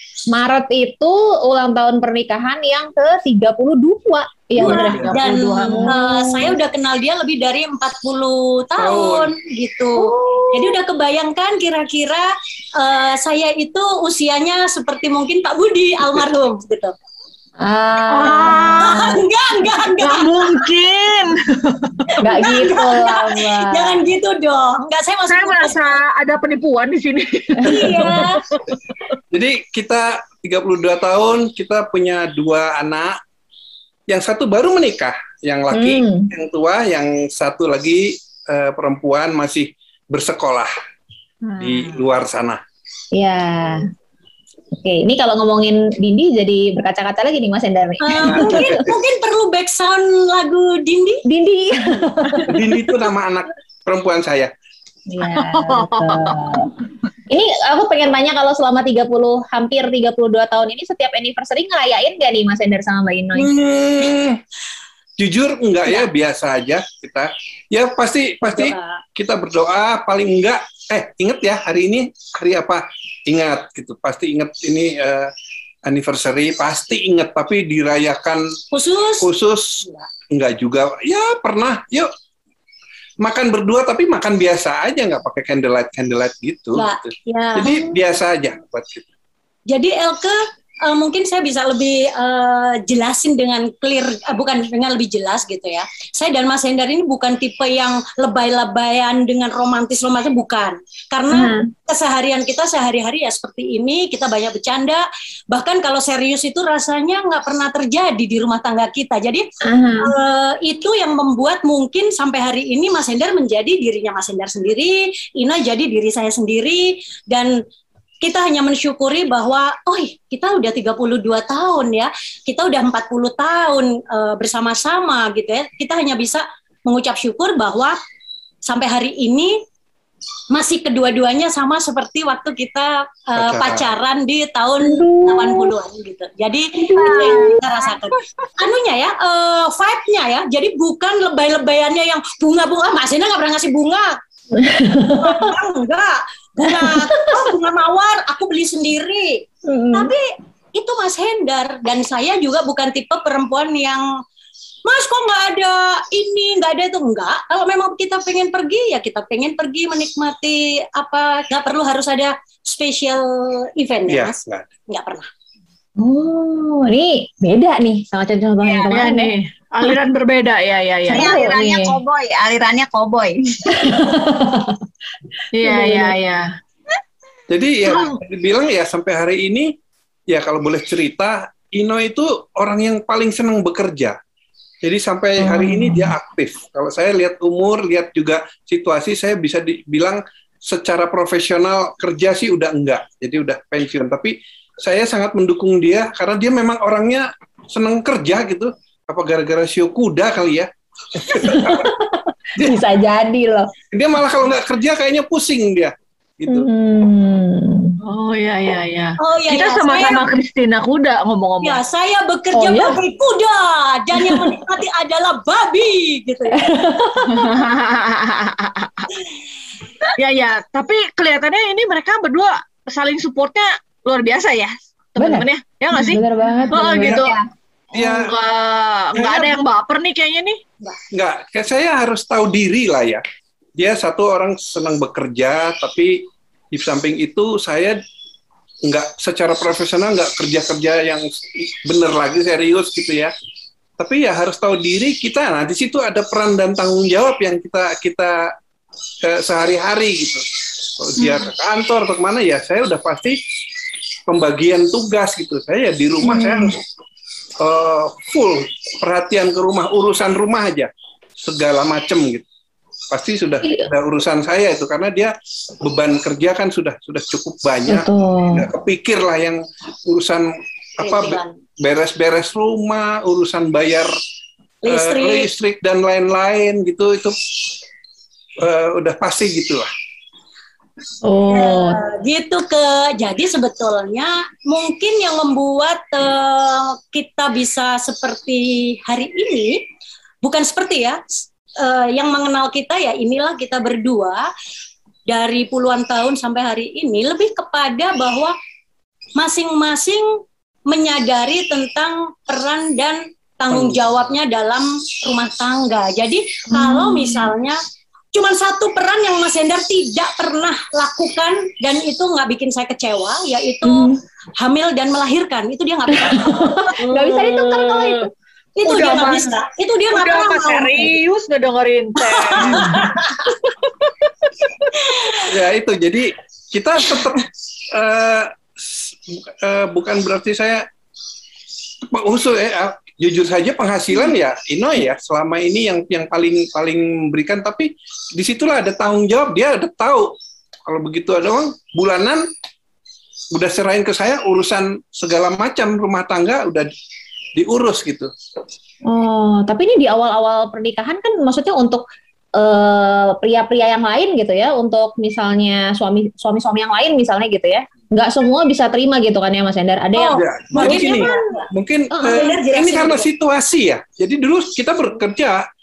Maret itu ulang tahun pernikahan yang ke-32. Iya benar. dan 32. eh, saya udah kenal dia lebih dari 40 tahun gitu. Jadi udah kebayangkan kira-kira eh, saya itu usianya seperti mungkin Pak Budi almarhum gitu. Ah, enggak, enggak, enggak. Gak mungkin. nggak gitu lah, Mbak. Jangan gitu dong. Enggak, saya masih Saya merasa ada penipuan di sini. iya. Jadi kita 32 tahun, kita punya dua anak. Yang satu baru menikah, yang laki, Hmm. yang tua, yang satu lagi eh, perempuan masih bersekolah di luar sana. Ya. Oke, ini kalau ngomongin Dindi jadi berkaca-kaca lagi nih Mas Hendar nih. Eh, mungkin mungkin perlu back sound lagu Dindi. Dindi. Dini itu nama anak perempuan saya. Iya. Ini aku pengen tanya kalau selama 30 hampir 32 tahun ini setiap anniversary ngerayain gak nih Mas Ender sama Mbak Inoy? Hmm, jujur enggak ya, biasa aja kita. Ya pasti pasti kita berdoa paling enggak eh inget ya hari ini hari apa? Ingat gitu pasti inget ini eh, anniversary pasti inget tapi dirayakan Khusus? khusus. Enggak juga. Ya pernah yuk makan berdua tapi makan biasa aja nggak pakai candlelight candlelight gitu, Nggak. gitu. ya. jadi biasa aja buat kita Jadi Elke eh, mungkin saya bisa lebih eh, jelasin dengan clear, eh, bukan dengan lebih jelas gitu ya. Saya dan Mas Hendar ini bukan tipe yang lebay-lebayan dengan romantis-romantis, bukan. Karena Hmm. keseharian kita sehari-hari ya seperti ini, kita banyak bercanda. Bahkan kalau serius itu rasanya nggak pernah terjadi di rumah tangga kita. Jadi Aha. Eh, itu yang membuat mungkin sampai hari ini Mas Hendar menjadi dirinya Mas Hendar sendiri, Ina jadi diri saya sendiri dan kita hanya mensyukuri bahwa oh kita udah 32 tahun ya. Kita udah 40 tahun eh, bersama-sama gitu ya. Kita hanya bisa mengucap syukur bahwa sampai hari ini masih kedua-duanya sama seperti waktu kita eh, Pacaran. pacaran di tahun 80-an gitu. Jadi itu yang kita rasakan. Anunya ya, eh, vibe-nya ya. Jadi bukan lebay-lebayannya yang bunga-bunga. Mas Ina nggak pernah ngasih bunga. Bunga enggak. Bunga, oh bunga mawar, aku beli sendiri. Mm. Tapi itu Mas Hendar dan saya juga bukan tipe perempuan yang Mas kok nggak ada ini, nggak ada itu enggak. Kalau memang kita pengen pergi ya kita pengen pergi menikmati apa, nggak perlu harus ada special event ya Iya, Mas. Nggak pernah. Oh, ini beda nih sama contoh-contoh yang Ya kemarin ya. nih, aliran berbeda ya ya ya. Seru Ini alirannya nih. koboi, alirannya koboi. Iya iya iya. Jadi ya dibilang ya sampai hari ini ya kalau boleh cerita Ino itu orang yang paling senang bekerja. Jadi sampai hari ini dia aktif. Kalau saya lihat umur, lihat juga situasi, saya bisa dibilang secara profesional kerja sih udah enggak. Jadi udah pensiun. Tapi saya sangat mendukung dia karena dia memang orangnya senang kerja gitu. Apa gara-gara show kuda kali ya? Bisa jadi loh. Dia malah kalau nggak kerja kayaknya pusing dia. Gitu. Hmm. Oh iya iya iya. Oh iya, Kita iya. sama-sama Kristina Kuda ngomong-ngomong. Ya, saya bekerja Oh, iya? bagai kuda dan yang menikmati adalah babi gitu ya. ya ya, tapi kelihatannya ini mereka berdua saling supportnya luar biasa ya teman-temannya. Ya nggak sih? Bener banget. Oh bener gitu. banget. Ya. Enggak, enggak ada yang baper nih kayaknya nih. Nggak, kayak saya harus tahu diri lah ya. Dia satu orang senang bekerja, tapi di samping itu saya nggak secara profesional nggak kerja-kerja yang bener lagi serius gitu ya. Tapi ya harus tahu diri kita. Nah di situ ada peran dan tanggung jawab yang kita kita eh, sehari-hari gitu. Kalau dia ke kantor atau ke mana ya saya udah pasti pembagian tugas gitu. Saya ya di rumah saya harus eh, full perhatian ke rumah, urusan rumah aja segala macem gitu. Pasti sudah Iya. ada urusan saya itu karena dia beban kerja kan sudah sudah cukup banyak. Nggak kepikir lah yang urusan apa be- beres-beres rumah, urusan bayar eh, Listrik. listrik dan lain-lain gitu itu eh, udah pasti gitu lah. Oh. Eh, gitu ke jadi sebetulnya mungkin yang membuat eh, kita bisa seperti hari ini bukan seperti ya eh, yang mengenal kita ya inilah kita berdua dari puluhan tahun sampai hari ini lebih kepada bahwa masing-masing menyadari tentang peran dan tanggung jawabnya dalam rumah tangga. Jadi kalau misalnya cuma satu peran yang Mas Hendar tidak pernah lakukan dan itu nggak bikin saya kecewa, yaitu Hmm. hamil dan melahirkan. Itu dia nggak bisa. Nggak bisa ditukar kalau itu. itu Udah, dia nggak bisa. Itu dia nggak pernah mau. serius ngedengerin teh. ya itu jadi kita tetap eh, s- eh, bukan berarti saya usul ya jujur saja penghasilan ya Inoy ya selama ini yang yang paling paling memberikan. Tapi di situlah ada tanggung jawab dia ada tahu. Kalau begitu ada uang bulanan udah serahin ke saya urusan segala macam rumah tangga udah diurus gitu. Oh, tapi ini di awal-awal pernikahan kan maksudnya untuk eh, pria-pria yang lain gitu ya, untuk misalnya suami suami-suami yang lain misalnya gitu ya, nggak semua bisa terima gitu kan ya Mas Hendar. Ada yang Oh, ya, jadi Mungkin gini kan mungkin benar, jelasin ini karena situasi ya jadi dulu kita bekerja